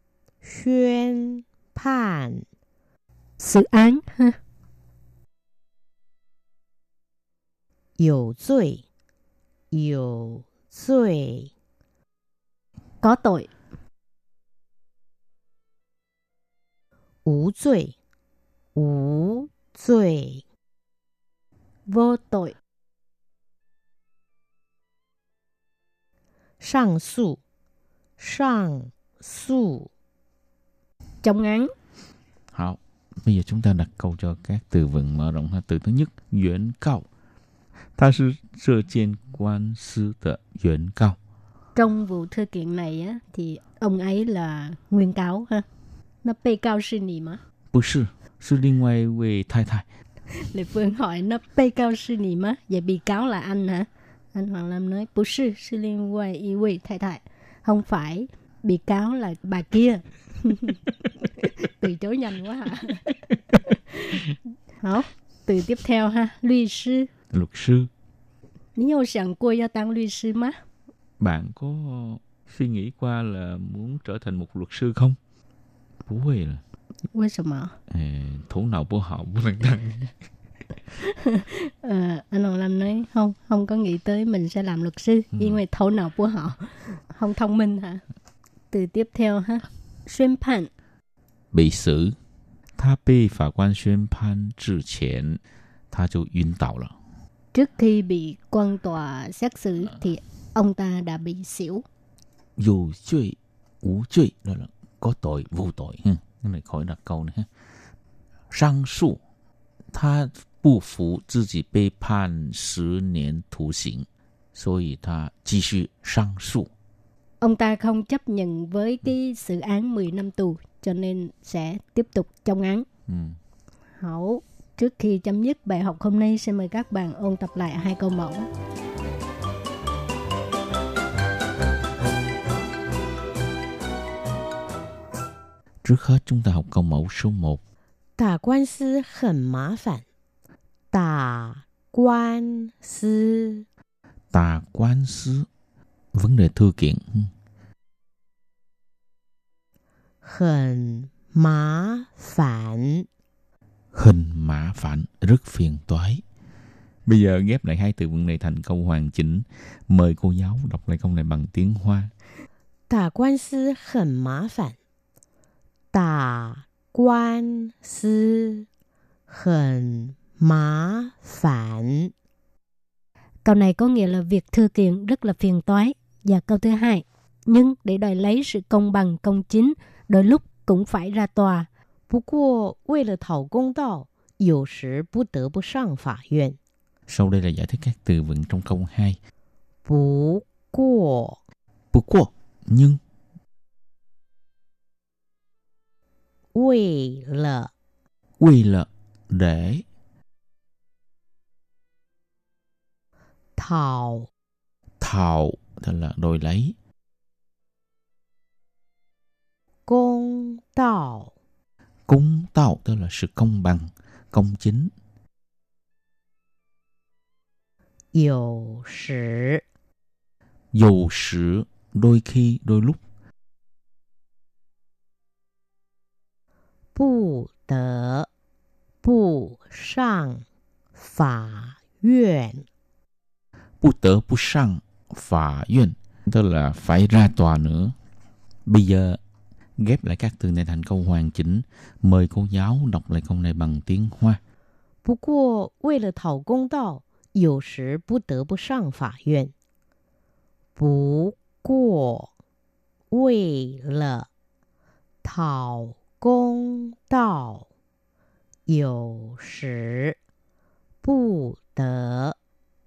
宣判， xử án, ha, 有罪，有罪， có tội, 无罪，无罪， vô tội, 上诉，上诉， chống án, Hảo. Bây giờ chúng ta đặt câu cho các từ vựng mở rộng ha. Từ thứ nhất, duyễn cao. Ta sư sơ trên quan sư tờ duyễn cao. trong vụ thư kiện này á, thì ông ấy là nguyên cáo ha. 那被告是你吗？不是，是另外一位太太。 Lê Phương hỏi nó被告是你吗? Vậy bị cáo là anh hả? Anh Hoàng Lam nói, bố sư, sư liên quan y quy thay thay. Không phải, bị cáo là bà kia. Từ chối nhanh quá hả? Hảo, từ tiếp theo ha, luật sư. Luật sư, Nếu có sẵn cô gia tăng luật sư má, bạn có suy nghĩ qua là muốn trở thành một luật sư không? 不会了，为什么？哎，头脑不好不能当。 Ờ, anh Hoàng Lam nói không, không có nghĩ tới mình sẽ làm luật sư, Ừ. vì ngoài thấu não của họ không thông minh hả? Từ tiếp theo ha, xuyên phản 被xử，他被法官宣判之前，他就晕倒了。 trước khi bị quan tòa xét xử thì ông ta đã bị xỉu. 有罪无罪，đó là có tội vô tội. Ừ, Cái này khỏi đặt câu nữa. ha. Sang su, ta 不服自己被判十年徒刑，所以他继续上诉。 Ông ta không chấp nhận với cái sự án 10 năm tù cho nên sẽ tiếp tục trong án. 嗯， Hảo, trước khi chấm dứt bài học hôm nay xin mời các bạn ôn tập lại hai câu mẫu. trước hết chúng ta học câu mẫu số 1. 打官司很麻烦。打官司， Tà quan sứ, vấn đề thư kiện. Ừ, 很麻烦。 Hình mã phản, rất phiền toái. Bây giờ ghép lại hai từ vựng này thành câu hoàn chỉnh. Mời cô giáo đọc lại câu này bằng tiếng Hoa. 打官司很麻烦。打官司很麻烦。 Câu này có nghĩa là việc thư kiện rất là phiền toái. Và câu thứ hai, nhưng để đòi lấy sự công bằng công chính, đôi lúc cũng phải ra tòa. 不过，为了讨公道，有时不得不上法院。 Sau đây là giải thích các từ vựng trong câu 2. 不过，不过 nhưng 为了 quy là để 讨 thảo tức là đòi lấy 公道， công tạo tức là sự công bằng công chính 有时 dầu sự đôi khi đôi lúc 不得不上法院。 bu tớ bu sang phả yên tức là phải ra tòa nữa bây giờ ghép lại các từ này thành câu hoàn chỉnh mời cô giáo đọc lại câu này bằng tiếng hoa 不过，为了讨公道，有时不得不上法院。不过，为了讨公道，有时不得